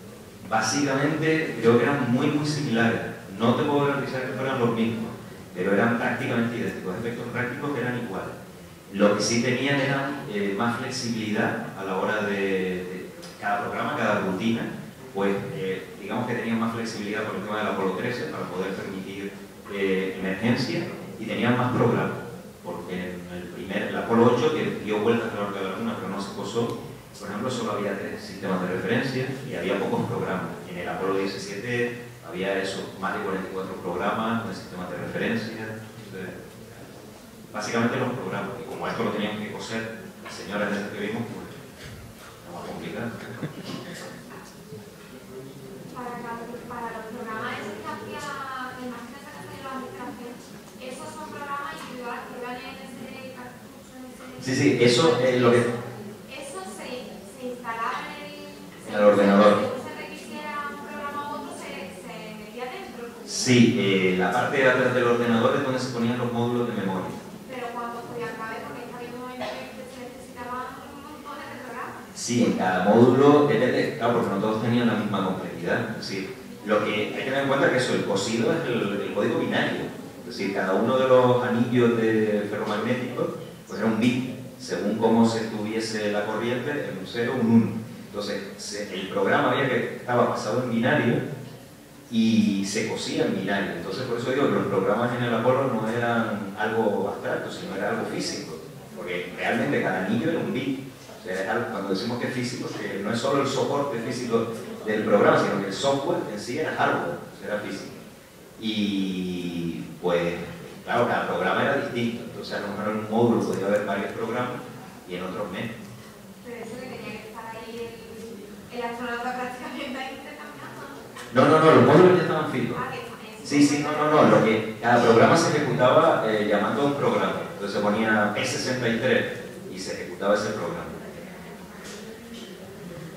básicamente creo que eran muy muy similares. No te puedo garantizar que fueran los mismos, pero eran prácticamente idénticos. Efectos prácticos eran iguales. Lo que sí tenían era eh, más flexibilidad a la hora de, de cada programa, cada rutina, pues eh, digamos que tenían más flexibilidad por el tema del Apolo 13 para poder permitir eh, emergencia y tenían más programas, porque en el primer, el Apolo 8 que dio vueltas alrededor de la Luna pero no se posó, por ejemplo solo había tres sistemas de referencia y había pocos programas. En el Apolo 17 había eso, más de 44 programas de sistemas de referencia. básicamente los programas, y como esto lo tenían que coser las señoras de que vimos, pues era más complicado. Para, los programas que hacía, imágenes que hacía la administración, esos son programas individuales Sí, sí, eso es lo que... Eso se, se instalaba en el, En el ordenador. Según se requisiera un programa u otro, se, se metía dentro. Sí, eh, la parte de atrás del ordenador es donde se ponían los módulos de memoria. Pero cuando podían caber, porque está habiendo un momento en que se necesitaban un montón de programas. Sí, cada módulo depende, claro, porque no todos tenían la misma complejidad. Es decir, lo que hay que tener en cuenta es que eso, el cosido es el, el código binario. Es decir, cada uno de los anillos de ferromagnéticos pues era un bit, según cómo se tuviese la corriente, en un 0 o un 1. Entonces, el programa había que estaba basado en binario y se cosía en binario. Entonces, por eso digo que los programas en el Apolo no eran algo abstracto, sino era algo físico. Porque realmente cada anillo era un bit. O sea, cuando decimos que es físico, que no es solo el soporte físico del programa, sino que el software en sí era hardware, era físico. Y pues, claro, cada programa era distinto. Entonces, a lo mejor en un módulo podía haber varios programas y en otros menos. Pero eso que tenía que estar ahí el, el astronauta prácticamente ahí intercambiando. No, no, no, los módulos ya estaban fijos. Ah, Sí, sí, no, no, no, lo que cada programa se ejecutaba eh, llamando a un programa. Entonces se ponía P63 y se ejecutaba ese programa.